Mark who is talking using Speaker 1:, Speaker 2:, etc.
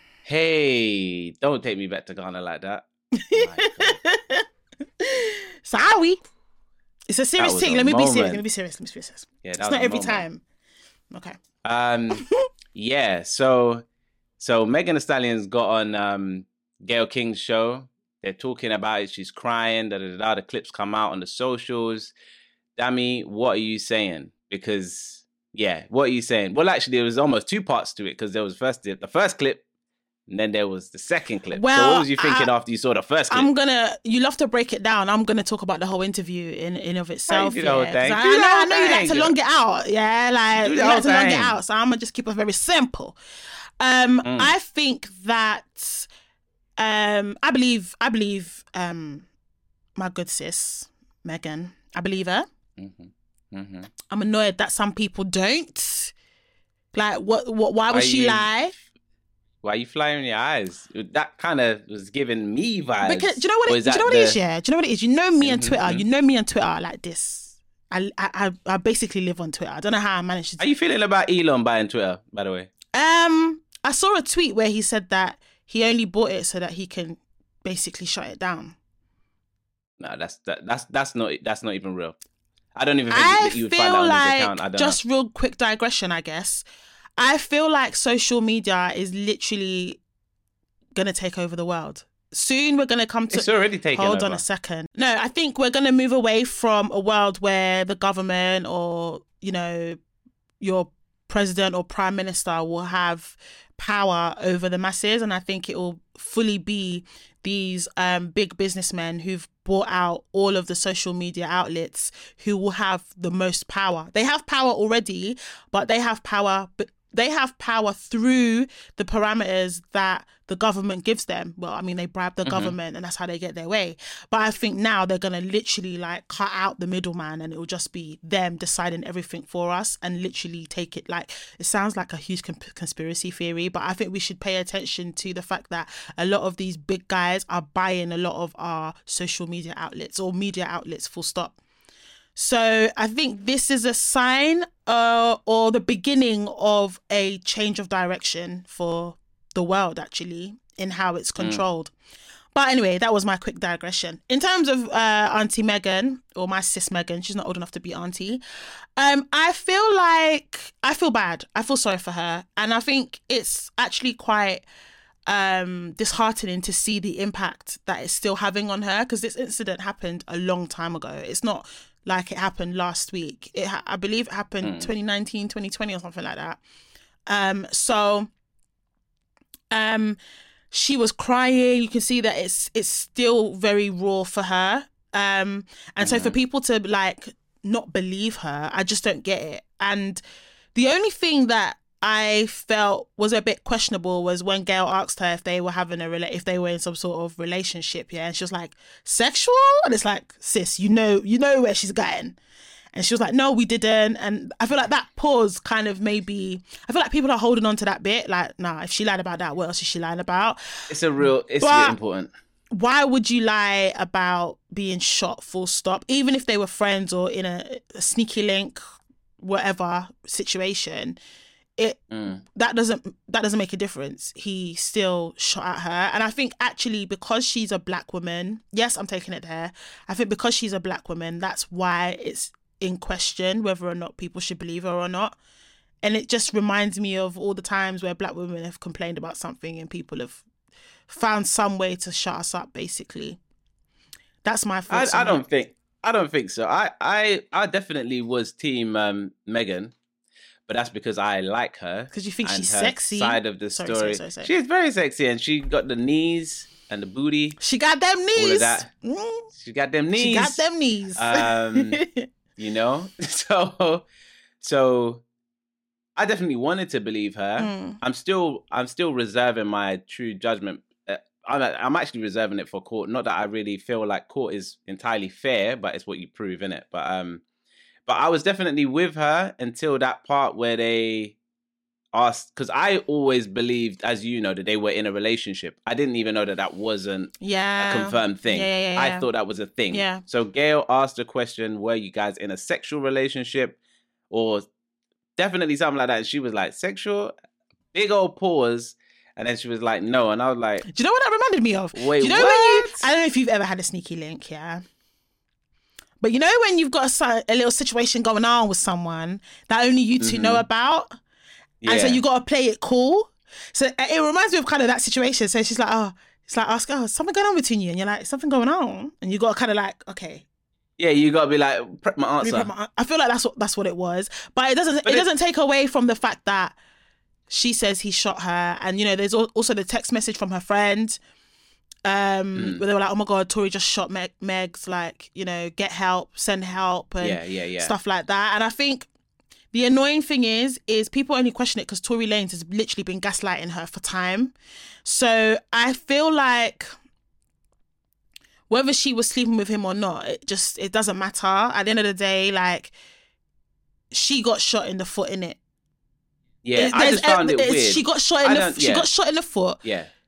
Speaker 1: Hey, don't take me back to Ghana like that.
Speaker 2: Sorry. It's a serious thing.
Speaker 1: a
Speaker 2: Let me be serious. Let me be serious. Let me be serious.
Speaker 1: Yeah,
Speaker 2: It's not every
Speaker 1: moment.
Speaker 2: time. Okay.
Speaker 1: Um, yeah. So, so Megan Thee Stallion's got on um Gayle King's show. They're talking about it. She's crying. Da, da, da. The clips come out on the socials. Dami, what are you saying? Because yeah, what are you saying? Well, actually, there was almost two parts to it because there was first the, the first clip, and then there was the second clip. so,
Speaker 2: Well,
Speaker 1: what was you thinking
Speaker 2: I-
Speaker 1: after you saw the first clip?
Speaker 2: I'm gonna. You love to break it down. I'm gonna talk about the whole interview in in of itself.
Speaker 1: whole
Speaker 2: yeah. I, I know, I know you like to long it out. Yeah, like you like to long it out. So I'm gonna just keep it very simple. Um,
Speaker 1: Mm.
Speaker 2: I think that, um, I believe, I believe, um, my good sis Megan. I believe her.
Speaker 1: hmm hmm
Speaker 2: I'm annoyed that some people don't. Like, what? What? Why would
Speaker 1: Why
Speaker 2: she
Speaker 1: you-
Speaker 2: lie?
Speaker 1: Why you flying your eyes? That kind of was giving me vibes.
Speaker 2: Because do you know what? It,
Speaker 1: is
Speaker 2: do you know what it is? Yeah. Do you know what it is? You know me on
Speaker 1: Mhm,
Speaker 2: Twitter. You know me on Twitter like this. I, I I basically live on Twitter. I don't know how I managed to.
Speaker 1: How are you feeling about Elon buying Twitter, by the way?
Speaker 2: Um, I saw a tweet where he said that he only bought it so that he can basically shut it down.
Speaker 1: No, that's that, that's that's not that's not even real. I don't even think
Speaker 2: I
Speaker 1: that you would find that on
Speaker 2: like
Speaker 1: his account. I don't
Speaker 2: just real quick digression, I guess. I feel like social media is literally gonna take over the world soon we're going to come to.
Speaker 1: It's already taken
Speaker 2: Hold
Speaker 1: over.
Speaker 2: on a second. No, I think we're going to move away from a world where the government or, you know, your president or prime minister will have power over the masses. And I think it will fully be these um, big businessmen who've bought out all of the social media outlets who will have the most power. They have power already, but they have power, but they have power through the parameters that the government gives them. Well, I mean, they bribe the mm-hmm. government and that's how they get their way. But I think now they're going to literally like cut out the middleman and it will just be them deciding everything for us and literally take it like it sounds like a huge con- conspiracy theory, but I think we should pay attention to the fact that a lot of these big guys are buying a lot of our social media outlets or media outlets, full stop. So I think this is a sign uh, or the beginning of a change of direction for the world, actually, in how it's controlled. But anyway, that was my quick digression. In terms of uh, Auntie Megan or my sis Megan, she's not old enough to be auntie. Um, I feel like I feel bad. I feel sorry for her, and I think it's actually quite um disheartening to see the impact that it's still having on her because this incident happened a long time ago it's not like it happened last week. It ha- i believe it happened 2019 2020 or something like that. Um so um she was crying. You can see that it's it's still very raw for her. Um and so for people to like not believe her i just don't get it. And the only thing that I felt was a bit questionable was when Gayle asked her if they were having a rela- if they were in some sort of relationship, yeah, and she was like sexual, and it's like sis, you know, you know where she's going, and she was like, no, we didn't, and I feel like that pause kind of maybe I feel like people are holding on to that bit, like, nah, if she lied about that, what else is she lying about?
Speaker 1: It's a real. It's
Speaker 2: But-
Speaker 1: really important.
Speaker 2: why would you lie about being shot full stop even if they were friends or in a, a sneaky link whatever situation it
Speaker 1: Mm.
Speaker 2: that doesn't that doesn't make a difference he still shot at her and i think actually because she's a black woman yes i'm taking it there i think because she's a black woman that's why it's in question whether or not people should believe her or not and it just reminds me of all the times where black women have complained about something and people have found some way to shut us up basically that's my
Speaker 1: I, I don't think. I don't think so. I, I, I definitely was team um, Megan, but that's because I like her.
Speaker 2: because you think she's sexy
Speaker 1: Side of the
Speaker 2: Sorry,
Speaker 1: story.
Speaker 2: sorry, sorry.
Speaker 1: She is very sexy, and she got the knees and the booty.
Speaker 2: she got them knees. Mm,
Speaker 1: She got them knees.
Speaker 2: she got them knees
Speaker 1: Um, you know so so i definitely wanted to believe her
Speaker 2: Mm.
Speaker 1: i'm still i'm still reserving my true judgment Uh, I'm, I'm actually reserving it for court not that i really feel like court is entirely fair but it's what you prove in it but um but i was definitely with her until that part where they asked because i always believed as you know that they were in a relationship i didn't even know that that wasn't
Speaker 2: yeah
Speaker 1: a confirmed thing.
Speaker 2: Yeah, yeah,
Speaker 1: I thought that was a thing.
Speaker 2: Yeah.
Speaker 1: So Gayle asked a question: Were you guys in a sexual relationship, or definitely something like that? And she was like, "Sexual." Big old pause, and then she was like, "No," and I was like,
Speaker 2: Do you know what that reminded me of?
Speaker 1: "Wait,
Speaker 2: Do you know when you? I don't know if you've ever had a sneaky link, yeah. But you know when you've got a, a little situation going on with someone that only you 2 know
Speaker 1: Mhm.
Speaker 2: about, and so
Speaker 1: Yeah.
Speaker 2: you got to play it cool. So uh, it reminds me of kind of that situation. So she's like, "Oh, it's like ask, oh, something going on between you?" And you're like, "Something going on," and you got to kind of like, "Okay,
Speaker 1: yeah, you gotta be like, prep my answer.
Speaker 2: my- I feel like that's what that's what it was, but it doesn't
Speaker 1: But
Speaker 2: it,
Speaker 1: it-
Speaker 2: doesn't take away from the fact that she says he shot her, and you know there's also the text message from her friend, um,
Speaker 1: Mm.
Speaker 2: where they were like, "Oh my god, Tory just shot Meg. Meg's like you know get help, send help, and
Speaker 1: yeah, yeah, yeah.
Speaker 2: stuff like that." And I think the annoying thing is, is people only question it because Tory Lanez has literally been gaslighting her for time. So I feel like whether she was sleeping with him or not, it just it doesn't matter. At the end of the day, like she got shot in the foot in it.
Speaker 1: yeah, I just found it weird.
Speaker 2: She got shot in
Speaker 1: I
Speaker 2: the she
Speaker 1: yeah.
Speaker 2: got shot in the foot.
Speaker 1: yeah,